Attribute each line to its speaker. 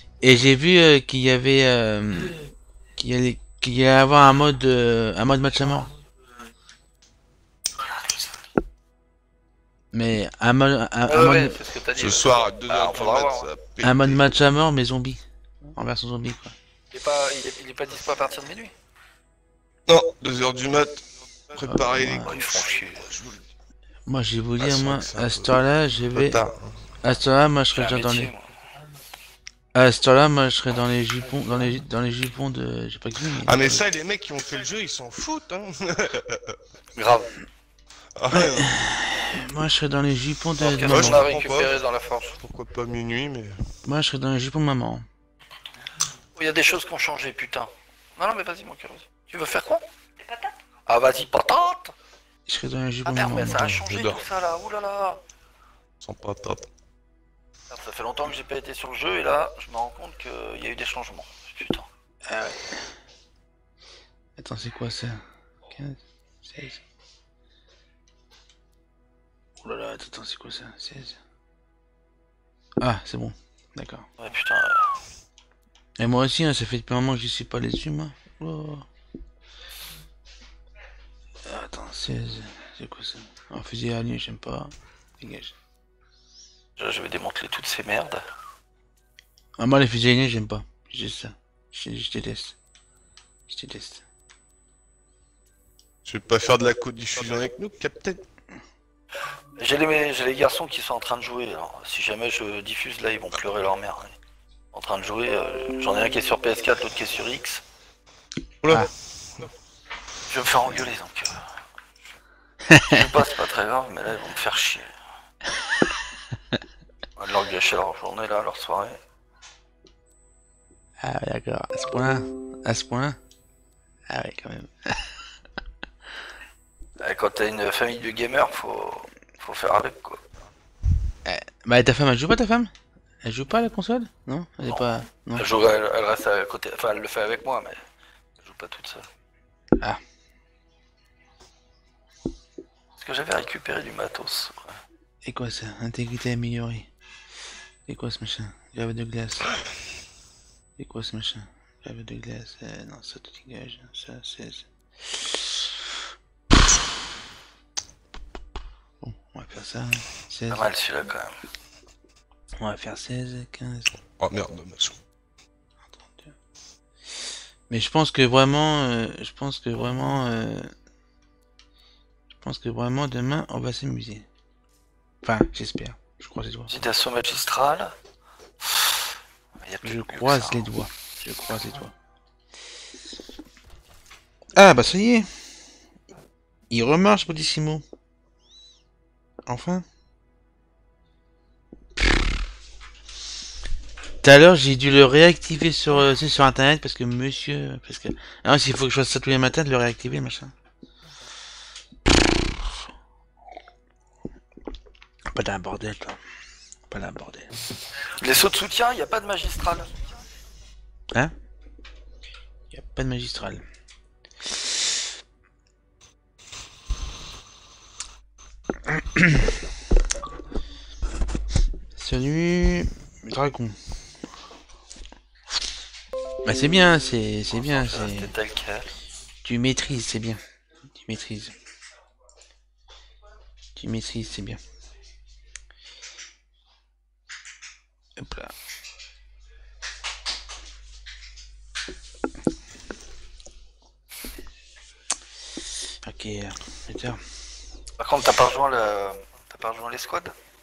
Speaker 1: et j'ai vu euh, qu'il y avait, euh, qu'il y allait, qu'il y allait avoir un mode, euh, un mode match à mort. Mais un mode, un, un
Speaker 2: Ah
Speaker 1: mode-
Speaker 2: ouais, ce
Speaker 3: soir à 2h
Speaker 2: Ah,
Speaker 1: un mode match à mort mais zombie. En version zombie quoi.
Speaker 2: Il est pas, il est, il est pas dispo à partir de minuit?
Speaker 3: Non, 2h du mat. Préparez les
Speaker 1: Ouais.
Speaker 2: Oh,
Speaker 3: coups. Je vous le.
Speaker 1: Moi, je vais vous
Speaker 3: Ah,
Speaker 1: dire, moi, à cette heure-là, je vais. À cette heure-là, moi, je
Speaker 2: J'ai
Speaker 1: serais déjà dans les. À cette heure-là, moi, je serais dans les jupons, dans les, dans les jupons de, je sais pas qui. Mais...
Speaker 3: Ah mais ça, les mecs qui ont fait le jeu, ils s'en foutent, hein
Speaker 2: Grave.
Speaker 3: Ah ouais.
Speaker 1: Moi, je serais dans les jupons de, de
Speaker 3: moi, je comprends
Speaker 2: récupéré dans la forge
Speaker 3: Pourquoi pas minuit, mais...
Speaker 1: Moi, je serais dans les jupons de maman.
Speaker 2: Oh, Il y a des choses qui ont changé, putain. Non, non, mais vas-y, mon cœur. Tu veux faire quoi? Des patates Ah, vas-y, patate
Speaker 1: Je serais dans les jupons
Speaker 2: Ah
Speaker 1: de
Speaker 2: merde, mais ça a changé tout ça là. Ouh là là.
Speaker 3: Sans patate.
Speaker 2: Ça fait longtemps que j'ai pas été sur le jeu et là, je me rends compte qu'il y a eu des changements. Putain.
Speaker 1: Ah ouais. Attends, c'est quoi ça? 15, 16. Oh là là, attends, c'est quoi ça? 16. Ah, c'est bon. D'accord.
Speaker 2: Ouais, putain. euh,
Speaker 1: Et moi aussi, hein, ça fait depuis un moment que je suis pas dessus, moi. Oh. Attends, 16. C'est quoi ça Un fusil à j'aime pas. Dégage.
Speaker 2: Je vais démanteler toutes ces merdes.
Speaker 1: Ah, moi, les fusils à j'aime pas. Juste ça. Je, je déteste. Je déteste.
Speaker 3: Tu veux pas faire de la co-diffusion avec nous, Captain?
Speaker 2: J'ai les, j'ai les garçons qui sont en train de jouer. Alors, si jamais je diffuse là, ils vont pleurer leur mère. En train de jouer, euh, j'en ai un qui est sur PS4, l'autre qui est sur X.
Speaker 3: Oula.
Speaker 2: Je vais me faire engueuler donc. Je sais pas, c'est pas très grave, mais là ils vont me faire chier. On va leur gâcher leur journée là, leur soirée.
Speaker 1: Ah, ouais, d'accord. À ce point-là À ce point-là Ah, ouais, quand même.
Speaker 2: Quand t'as une famille de gamers, faut, faut faire avec quoi.
Speaker 1: Bah, ta femme, elle joue pas ta femme? Elle joue pas à la console? Non? Elle est
Speaker 2: Non.
Speaker 1: pas. Non.
Speaker 2: Elle, joue- elle- elle reste à côté, enfin elle le fait avec moi, mais elle joue pas toute seule.
Speaker 1: Ah.
Speaker 2: Que j'avais récupéré du matos.
Speaker 1: Et quoi ça Intégrité améliorée. Et quoi ce machin Grave de glace. Et quoi ce machin Grave de glace. Euh, non, ça te dégage. Ça, 16. Bon, on va faire ça. 16.
Speaker 2: Pas mal celui-là quand même.
Speaker 1: On va faire 16, 15,
Speaker 3: Oh merde, dommage.
Speaker 1: 32. Mais je pense que vraiment, euh, je pense que vraiment, euh, pense que vraiment demain on va s'amuser. Enfin, j'espère. Je croise les doigts.
Speaker 2: Petit assaut magistral.
Speaker 1: Je croise
Speaker 2: ça,
Speaker 1: les
Speaker 2: hein.
Speaker 1: doigts. Je croise les doigts. Ah bah ça y est. Il remarche Bodissimo. Enfin. Tout à l'heure j'ai dû le réactiver sur, euh, sur internet parce que monsieur... Parce que... Ah s'il faut que je fasse ça tous les matins de le réactiver machin. Pas d'un bordel toi. Pas d'un bordel.
Speaker 2: Les sauts de soutien, y a pas de magistral.
Speaker 1: Hein? Y a pas de magistral. Salut, dragon. Bah c'est bien, c'est c'est bien, c'est tu maîtrises, c'est bien. Tu maîtrises. Tu maîtrises, c'est bien. Hop là. Ok, putain.
Speaker 2: Par contre, t'as pas rejoint le... T'as pas rejoint les squads?